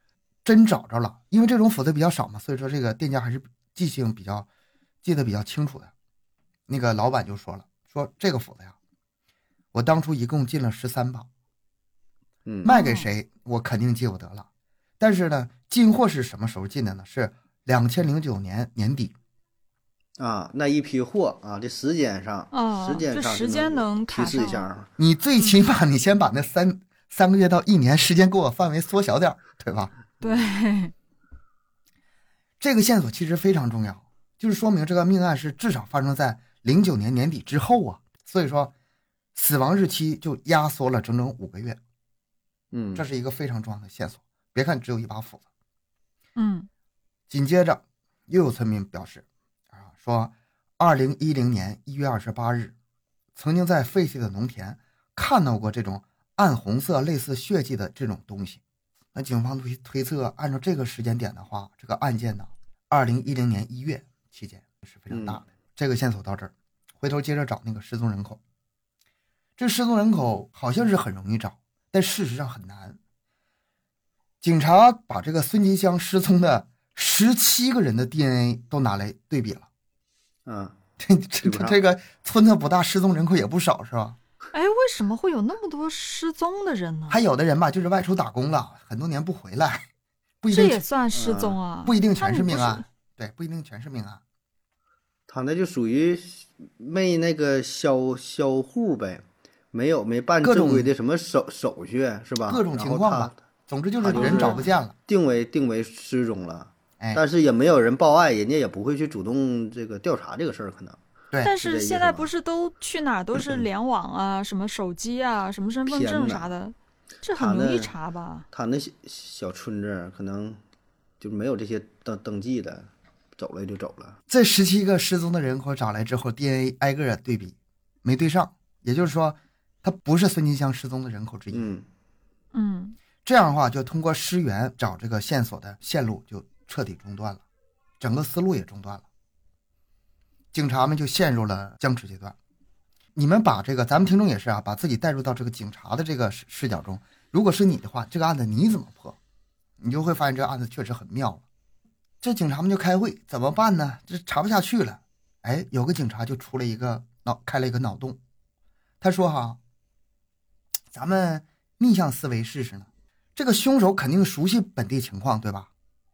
真找着了。因为这种斧子比较少嘛，所以说这个店家还是记性比较记得比较清楚的。那个老板就说了，说这个斧子呀，我当初一共进了十三把，嗯，卖给谁我肯定记不得了。但是呢，进货是什么时候进的呢？是两千零九年年底。啊，那一批货啊，这时间上，啊时间这上时就间能卡提示一下上啊。你最起码你先把那三三个月到一年时间给我范围缩小点儿，对吧？对，这个线索其实非常重要，就是说明这个命案是至少发生在零九年年底之后啊，所以说死亡日期就压缩了整整五个月，嗯，这是一个非常重要的线索。别看只有一把斧子，嗯紧接着又有村民表示啊，说二零一零年一月二十八日，曾经在废弃的农田看到过这种暗红色类似血迹的这种东西。那警方推推测，按照这个时间点的话，这个案件呢，二零一零年一月期间是非常大的。这个线索到这儿，回头接着找那个失踪人口。这失踪人口好像是很容易找，但事实上很难。警察把这个孙吉香失踪的十七个人的 DNA 都拿来对比了， 啊，这这对不上这个村子不大，失踪人口也不少，是吧？哎，为什么会有那么多失踪的人呢？还有的人吧，就是外出打工了，很多年不回来， 不一这也定嗯算失踪啊？不一定那全你是不命案，对，不一定全是命案。他那就属于没那个销销户呗，没有没办各正种规的什么手手续是吧？各种情况吧然后他总之就是他就是人找不见了，定为定为失踪了，哎，但是也没有人报案，人家也不会去主动这个调查这个事儿，可能对但是这是意现思在吧不是都去哪儿都是联网啊，什么手机啊，什么身份天证哪啥的，这他很容易那查吧？他那小小村子可能就没有这些登登记的，走了也就走了。这十七个失踪的人口找来之后，DNA 挨个儿对比，没对上，也就是说，他不是孙金香失踪的人口之一。嗯嗯这样的话，就通过尸源找这个线索的线路就彻底中断了，整个思路也中断了。警察们就陷入了僵持阶段。你们把这个，咱们听众也是啊，把自己带入到这个警察的这个视视角中。如果是你的话，这个案子你怎么破？你就会发现这个案子确实很妙了。这警察们就开会，怎么办呢？这查不下去了。哎，有个警察就出了一个脑，开了一个脑洞。他说哈，咱们逆向思维试试呢。这个凶手肯定熟悉本地情况，对吧？